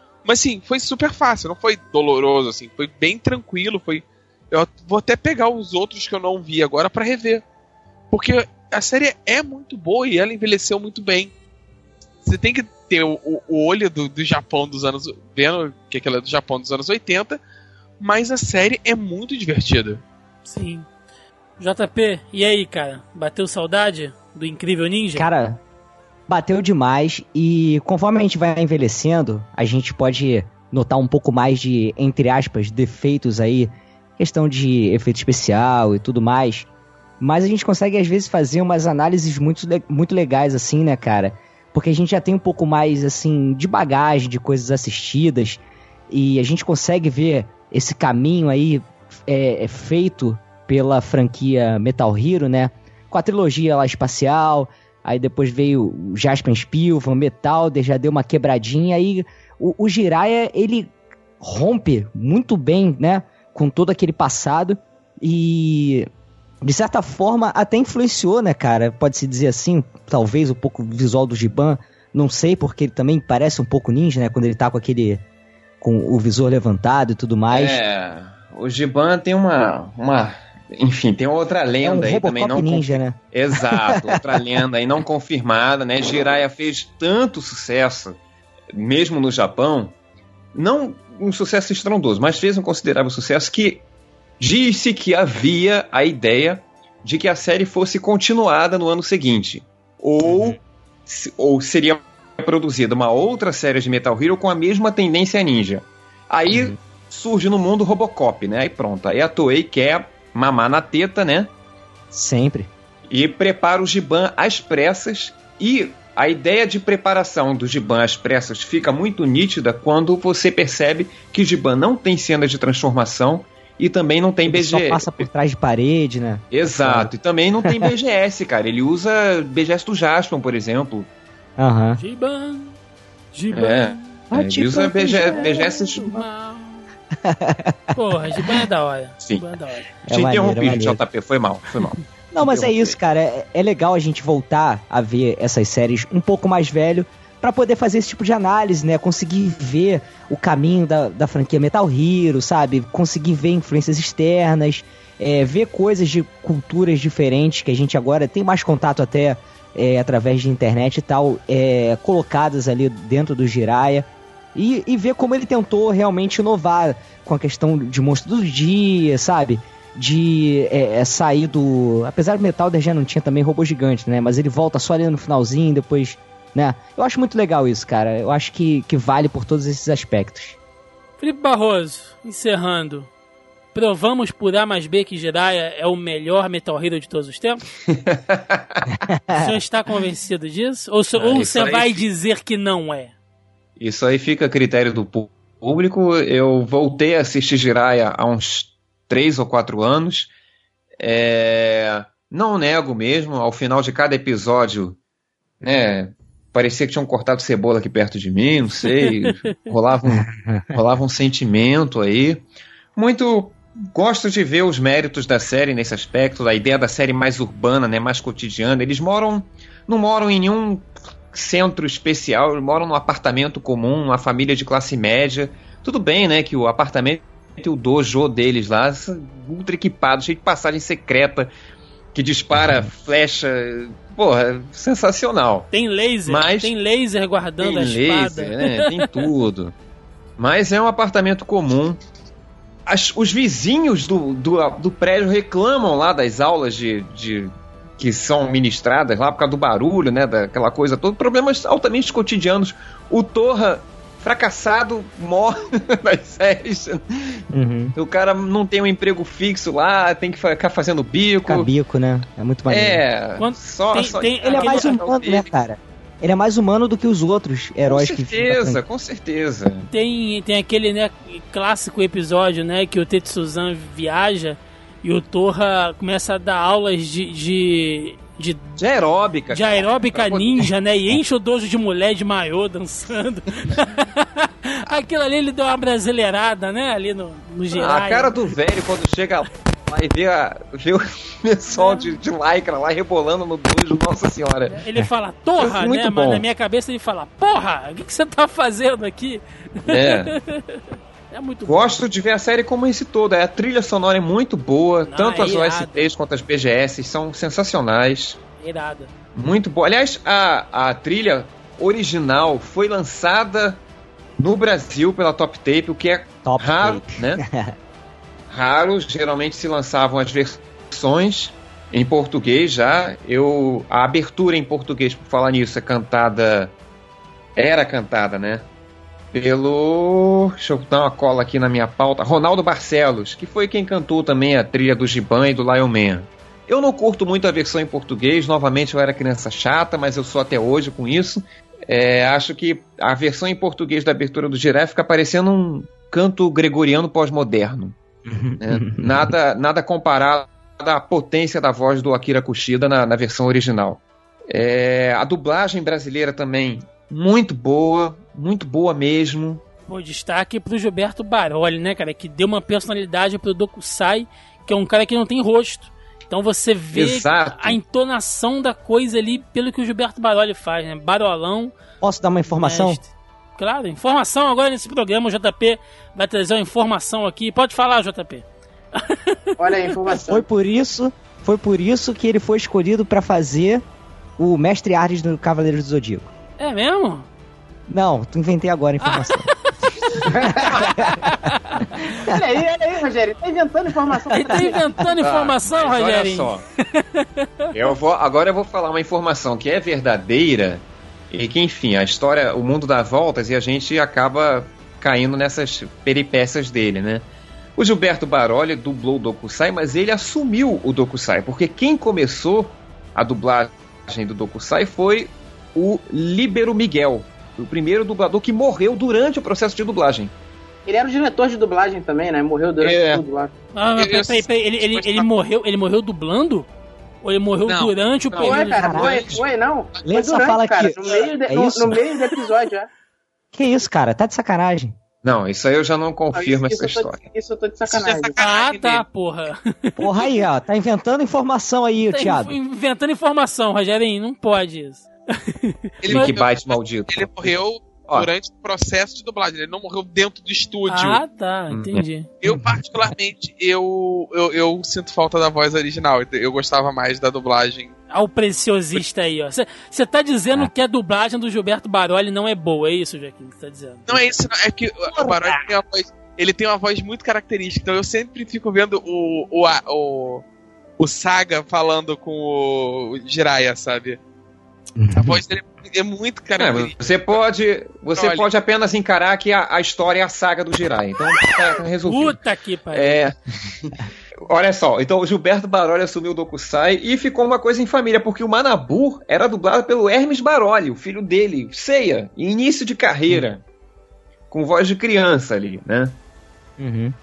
Mas sim, foi super fácil, não foi doloroso, assim, foi bem tranquilo, foi. Eu vou até pegar os outros que eu não vi agora para rever. Porque a série é muito boa e ela envelheceu muito bem. Você tem que ter o, o olho do, do Japão dos anos. vendo que aquela é do Japão dos anos 80, mas a série é muito divertida. Sim. JP, e aí, cara? Bateu saudade do Incrível Ninja? Cara, bateu demais e conforme a gente vai envelhecendo, a gente pode notar um pouco mais de, entre aspas, defeitos aí, questão de efeito especial e tudo mais. Mas a gente consegue às vezes fazer umas análises muito, muito legais assim, né, cara? Porque a gente já tem um pouco mais assim de bagagem de coisas assistidas e a gente consegue ver esse caminho aí é, é feito pela franquia Metal Hero, né? com a trilogia lá espacial, aí depois veio o Jasper Spielvan, Metal, já deu uma quebradinha, aí o, o Jiraiya, ele rompe muito bem, né, com todo aquele passado. E de certa forma até influenciou, né, cara, pode-se dizer assim, talvez um pouco o visual do Giban, não sei, porque ele também parece um pouco ninja, né, quando ele tá com aquele com o visor levantado e tudo mais. É, o Giban tem uma, uma enfim, tem outra lenda é um aí também não ninja, né? Exato, outra lenda aí não confirmada, né? Jiraiya fez tanto sucesso, mesmo no Japão, não um sucesso estrondoso, mas fez um considerável sucesso que disse que havia a ideia de que a série fosse continuada no ano seguinte, ou uhum. ou seria produzida uma outra série de Metal Hero com a mesma tendência ninja. Aí uhum. surge no mundo Robocop, né? Aí pronto, aí a Toei quer mamar na teta, né? Sempre. E prepara o Giban às pressas. E a ideia de preparação do Giban às pressas fica muito nítida quando você percebe que o Giban não tem cena de transformação e também não tem BGS. Só passa por trás de parede, né? Exato. E também não tem BGS, cara. Ele usa BGS do Jaspion, por exemplo. Aham. Uhum. Giban. Giban. É. é ele usa BGS, BGS Porra, Giban é da hora. Sim. é da hora. É Te interrompi, é JP, foi mal, foi mal. Não, mas é isso, cara. É, é, legal a gente voltar a ver essas séries um pouco mais velho para poder fazer esse tipo de análise, né? Conseguir ver o caminho da, da franquia Metal Hero, sabe? Conseguir ver influências externas, é, ver coisas de culturas diferentes que a gente agora tem mais contato até é, através de internet e tal, é, colocadas ali dentro do Jiraya. E, e ver como ele tentou realmente inovar com a questão de monstro do dia, sabe? De é, é, sair do. Apesar do Metal já não tinha também robô gigante, né? Mas ele volta só ali no finalzinho, depois. Né? Eu acho muito legal isso, cara. Eu acho que, que vale por todos esses aspectos. Felipe Barroso, encerrando. Provamos por A mais B que Jiraiya é o melhor Metal Hero de todos os tempos? o senhor está convencido disso? Ou, ah, ou você vai dizer que não é? Isso aí fica a critério do público. Eu voltei a assistir Jiraiya há uns três ou quatro anos. É... Não nego mesmo, ao final de cada episódio, né, parecia que tinham cortado cebola aqui perto de mim, não sei, rolava um, rolava um sentimento aí. Muito gosto de ver os méritos da série nesse aspecto, da ideia da série mais urbana, né, mais cotidiana. Eles moram, não moram em nenhum centro especial, moram num apartamento comum, uma família de classe média. Tudo bem, né, que o apartamento e o dojo deles lá, ultra equipado, cheio de passagem secreta, que dispara uhum. flecha. Porra, sensacional. Tem laser, Mas, tem laser guardando tem a laser, espada. Né, tem tudo. Mas é um apartamento comum. As, os vizinhos do, do, do prédio reclamam lá das aulas de, de que são ministradas lá por causa do barulho, né, daquela coisa toda, problemas altamente cotidianos. O Torra fracassado morre nas séries. Uhum. O cara não tem um emprego fixo lá, tem que ficar fazendo bico. Ficar bico, né? É muito maneiro. É, Quando, só, tem, só tem, ele é mais humano, né, cara? Ele é mais humano do que os outros heróis com certeza, que Com certeza, Tem, tem aquele né, clássico episódio, né, que o Tetsuzan viaja e o Torra começa a dar aulas de, de de, de aeróbica. De aeróbica ninja, né? E enche o dojo de mulher de maiô dançando. Aquilo ali ele deu uma brasileirada, né? Ali no, no geral. A cara do velho quando chega lá e vê, a, vê o pessoal é. de, de lycra lá rebolando no dojo, nossa senhora. Ele fala, torra, é né? Bom. Mas na minha cabeça ele fala, porra, o que, que você tá fazendo aqui? É. É muito Gosto bom. de ver a série como esse todo. A trilha sonora é muito boa, Não, tanto é as OSTs quanto as BGS são sensacionais. Irada. Muito boa. Aliás, a, a trilha original foi lançada no Brasil pela Top Tape, o que é Top raro, tape. né? raro, geralmente se lançavam as versões em português já. Eu a abertura em português, por falar nisso, é cantada era cantada, né? Pelo. Deixa eu dar uma cola aqui na minha pauta. Ronaldo Barcelos, que foi quem cantou também a trilha do Giban e do Lion Man. Eu não curto muito a versão em português, novamente eu era criança chata, mas eu sou até hoje com isso. É, acho que a versão em português da abertura do Giraffe fica parecendo um canto gregoriano pós-moderno. né? nada, nada comparado da potência da voz do Akira Kushida na, na versão original. É, a dublagem brasileira também, muito boa, muito boa mesmo. Pô, destaque pro Gilberto Baroli, né, cara? Que deu uma personalidade pro Dokusai, que é um cara que não tem rosto. Então você vê Exato. a entonação da coisa ali pelo que o Gilberto Baroli faz, né? Barolão. Posso dar uma informação? mestre. Claro, informação agora nesse programa. O JP vai trazer uma informação aqui. Pode falar, JP. Olha a informação. Foi por isso, foi por isso que ele foi escolhido pra fazer o Mestre Ardes do Cavaleiro do Zodíaco. É mesmo? Não, tu inventei agora a informação. Olha aí, olha aí, Rogério. Tá inventando informação. Ele tá inventando informação, Tá, mas olha só. Eu vou, agora eu vou falar uma informação que é verdadeira e que, enfim, a história, o mundo dá voltas e a gente acaba caindo nessas peripécias dele, né? O Gilberto Baroli dublou o Dokusai, mas ele assumiu o Dokusai, porque quem começou a dublagem do Dokusai foi o Líbero Miguel, o primeiro dublador que morreu durante o processo de dublagem. Ele era o diretor de dublagem também, né? Morreu durante É. tudo lá. Ah, mas peraí, peraí, ele, ele, ele morreu, ele morreu dublando? Ou ele morreu Não, durante o não. período Foi, cara, dublagem? foi, foi, não. Lê Foi só durante, fala cara, que- no meio, de- é no- isso? no meio do episódio, é. que isso, cara? Tá de sacanagem. Não, isso aí eu já não confirmo isso, essa tô, história. isso eu tô de Isso já é sacanagem. Ah, sacanagem tá, dele. porra. Porra aí, ó. Tá inventando informação aí, Tá Thiago. inventando informação, Rogerinho. Não pode isso. Ele, Clickbait maldito. ele morreu Ó. durante o processo de dublagem. Ele não morreu dentro do estúdio. Ah, tá. Hum. Entendi. Eu, particularmente, eu, eu, eu sinto falta da voz original. Eu gostava mais da dublagem. Olha o preciosista aí, ó. Você tá dizendo É. que a dublagem do Gilberto Baroli não é boa, é isso, Joaquim, que você tá dizendo? Não é isso, não. É que o Barões tem uma voz. Ele tem uma voz muito característica. Então eu sempre fico vendo o. o, a- o, o Saga falando com o Jiraiya, sabe? A voz dele é muito É, característica. você pode, você Olha. pode apenas encarar que a, a história é a saga do Jirai. Então tá resolvido. Puta que pariu. É. Olha só, então o Gilberto Baroli assumiu o Dokusai e ficou uma coisa em família, porque o Manabu era dublado pelo Hermes Baroli, o filho dele, Ceia, início de carreira, com voz de criança ali, né? Uhum.